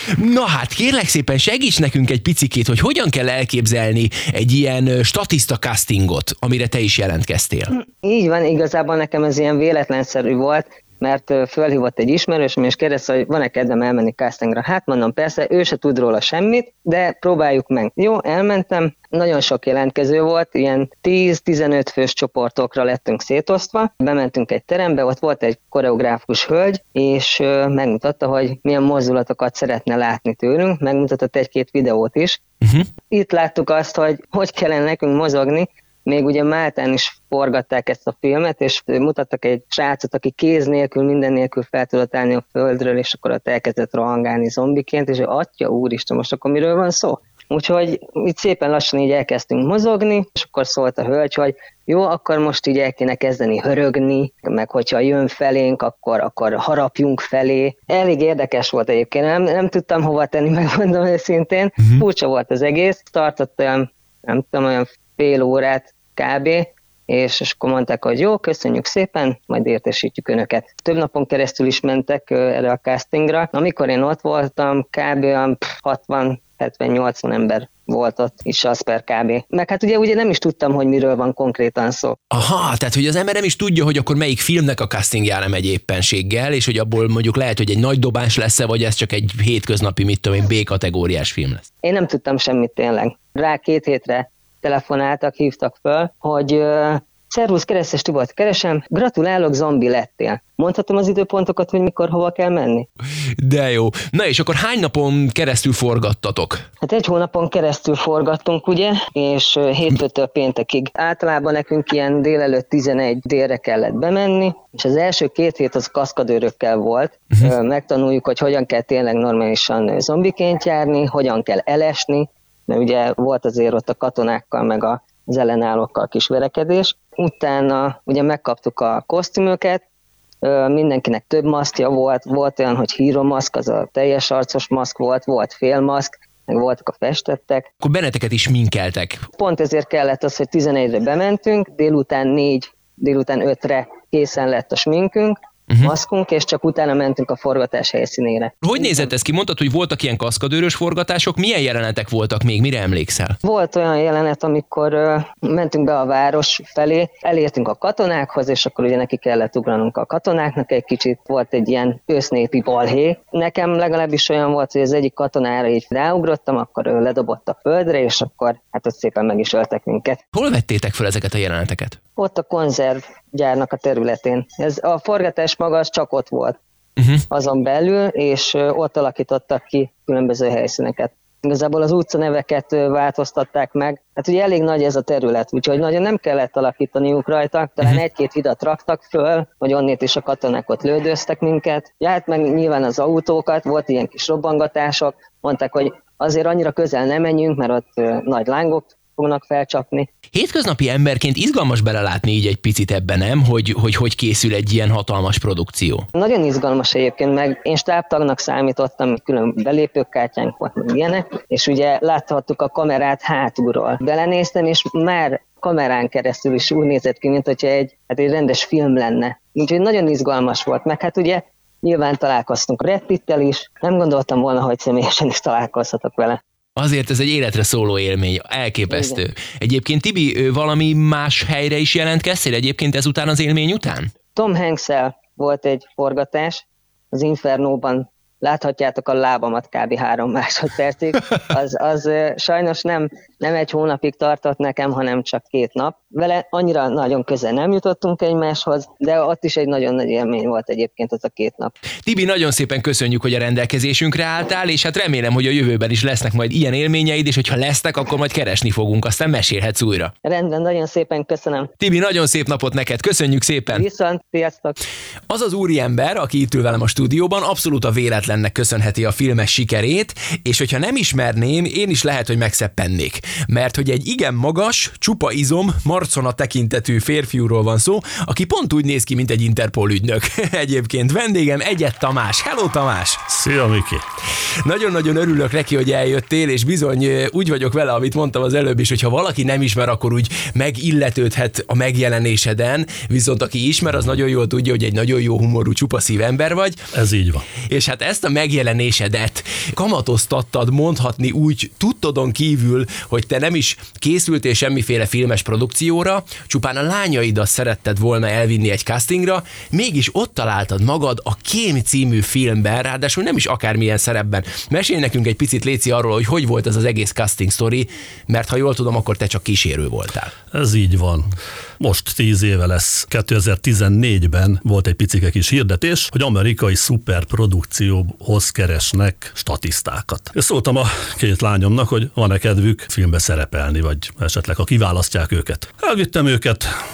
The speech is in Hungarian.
Na hát, kérlek szépen segíts nekünk egy picikét, hogy hogyan kell elképzelni egy ilyen statiszta castingot, amire te is jelentkeztél. Így van, igazából nekem ez ilyen véletlenszerű volt, mert fölhívott egy ismerősöm, és kérdezte, hogy van-e kedvem elmenni castingra. Hát mondom, persze, ő se tud róla semmit, de próbáljuk meg. Jó, elmentem, nagyon sok jelentkező volt, ilyen 10-15 fős csoportokra lettünk szétosztva. Bementünk egy terembe, ott volt egy koreográfus hölgy, és megmutatta, hogy milyen mozdulatokat szeretne látni tőlünk, megmutatott egy-két videót is. Uh-huh. Itt láttuk azt, hogy hogy kellene nekünk mozogni, még ugye Máltán is forgatták ezt a filmet, és mutattak egy srácot, aki kéz nélkül, minden nélkül fel tudott állni a földről, és akkor ott elkezdett rohangálni zombiként, és atya úristen, most akkor miről van szó? Úgyhogy itt szépen lassan így elkezdtünk mozogni, és akkor szólt a hölgy, hogy jó, akkor most így el kéne kezdeni hörögni, meg hogyha jön felénk, akkor, akkor harapjunk felé. Elég érdekes volt egyébként, nem, nem tudtam hova tenni, megmondom őszintén. Uh-huh. Furcsa volt az egész, tartott olyan, nem tudom, olyan fél órát kb., és, és akkor mondták, hogy jó, köszönjük szépen, majd értesítjük önöket. Több napon keresztül is mentek erre a castingra. Amikor én ott voltam, kb. 60-70-80 ember volt ott is az per kb. Meg hát ugye, ugye nem is tudtam, hogy miről van konkrétan szó. Aha, tehát hogy az ember nem is tudja, hogy akkor melyik filmnek a castingjára megy éppenséggel, és hogy abból mondjuk lehet, hogy egy nagy dobás lesz-e, vagy ez csak egy hétköznapi, mit tudom én, B-kategóriás film lesz. Én nem tudtam semmit tényleg. Rá két hétre telefonáltak, hívtak föl, hogy Szervusz, Keresztes Tibort keresem, gratulálok, zombi lettél. Mondhatom az időpontokat, hogy mikor hova kell menni? De jó. Na és akkor hány napon keresztül forgattatok? Hát egy hónapon keresztül forgattunk, ugye, és hétfőtől péntekig. Általában nekünk ilyen délelőtt 11 délre kellett bemenni, és az első két hét az kaszkadőrökkel volt. Uh-huh. Megtanuljuk, hogy hogyan kell tényleg normálisan zombiként járni, hogyan kell elesni, mert ugye volt azért ott a katonákkal, meg az ellenállókkal kis verekedés. Utána ugye megkaptuk a kosztümöket, mindenkinek több maszkja volt, volt olyan, hogy híromaszk, az a teljes arcos maszk volt, volt félmaszk, meg voltak a festettek. Akkor benneteket is minkeltek. Pont ezért kellett az, hogy 11-re bementünk, délután 4, délután 5-re készen lett a sminkünk, uh-huh. maszkunk, és csak utána mentünk a forgatás helyszínére. Hogy nézett ez ki? Mondtad, hogy voltak ilyen kaszkadőrös forgatások, milyen jelenetek voltak még, mire emlékszel? Volt olyan jelenet, amikor uh, mentünk be a város felé, elértünk a katonákhoz, és akkor ugye neki kellett ugranunk a katonáknak egy kicsit, volt egy ilyen ősznépi balhé. Nekem legalábbis olyan volt, hogy az egyik katonára így ráugrottam, akkor ő ledobott a földre, és akkor hát ott szépen meg is öltek minket. Hol vettétek fel ezeket a jeleneteket? ott a konzervgyárnak a területén. Ez a forgatás maga az csak ott volt uh-huh. azon belül, és ott alakítottak ki különböző helyszíneket. Igazából az utca neveket változtatták meg. Hát ugye elég nagy ez a terület, úgyhogy nagyon nem kellett alakítaniuk rajta. Talán uh-huh. egy-két hidat raktak föl, hogy onnét is a katonák ott lődöztek minket. Ja, hát meg nyilván az autókat, volt ilyen kis robbangatások. Mondták, hogy azért annyira közel nem menjünk, mert ott nagy lángok fognak felcsapni. Hétköznapi emberként izgalmas belelátni így egy picit ebben, nem? Hogy, hogy hogy készül egy ilyen hatalmas produkció. Nagyon izgalmas egyébként, meg én stábtagnak számítottam, külön belépőkártyánk volt, meg ilyenek, és ugye láthattuk a kamerát hátulról. Belenéztem, és már kamerán keresztül is úgy nézett ki, mint hogyha egy, hát egy rendes film lenne. Úgyhogy nagyon izgalmas volt, meg hát ugye nyilván találkoztunk Red Pittel is, nem gondoltam volna, hogy személyesen is találkozhatok vele. Azért ez egy életre szóló élmény, elképesztő. Igen. Egyébként Tibi, valami más helyre is jelentkeztél egyébként ezután az élmény után? Tom hanks volt egy forgatás, az Infernóban láthatjátok a lábamat kb. három másodpercig. Az, az sajnos nem, nem egy hónapig tartott nekem, hanem csak két nap. Vele annyira nagyon közel nem jutottunk egymáshoz, de ott is egy nagyon nagy élmény volt egyébként az a két nap. Tibi, nagyon szépen köszönjük, hogy a rendelkezésünkre álltál, és hát remélem, hogy a jövőben is lesznek majd ilyen élményeid, és hogyha lesznek, akkor majd keresni fogunk, aztán mesélhetsz újra. Rendben, nagyon szépen köszönöm. Tibi, nagyon szép napot neked, köszönjük szépen. Viszont, sziasztok. Az az úriember, aki itt ül velem a stúdióban, abszolút a véletlennek köszönheti a filmes sikerét, és hogyha nem ismerném, én is lehet, hogy megszeppennék. Mert hogy egy igen magas, csupa izom, marcona tekintetű férfiúról van szó, aki pont úgy néz ki, mint egy Interpol ügynök. Egyébként vendégem Egyet Tamás. Hello Tamás! Szia Miki! Nagyon-nagyon örülök neki, hogy eljöttél, és bizony úgy vagyok vele, amit mondtam az előbb is, hogy ha valaki nem ismer, akkor úgy megilletődhet a megjelenéseden, viszont aki ismer, az nagyon jól tudja, hogy egy nagyon jó humorú, csupa szív ember vagy. Ez így van. És hát ezt a megjelenésedet kamatoztattad mondhatni úgy tudtodon kívül, hogy te nem is készültél semmiféle filmes produkcióra, csupán a lányaidat szeretted volna elvinni egy castingra, mégis ott találtad magad a Kém című filmben, ráadásul nem is akármilyen szerepben. Mesélj nekünk egy picit, Léci, arról, hogy hogy volt ez az egész casting story, mert ha jól tudom, akkor te csak kísérő voltál. Ez így van. Most tíz éve lesz, 2014-ben volt egy picike kis hirdetés, hogy amerikai szuperprodukcióhoz keresnek statisztákat. És szóltam a két lányomnak, hogy van-e kedvük filmbe szerepelni, vagy esetleg ha kiválasztják őket. Elvittem őket,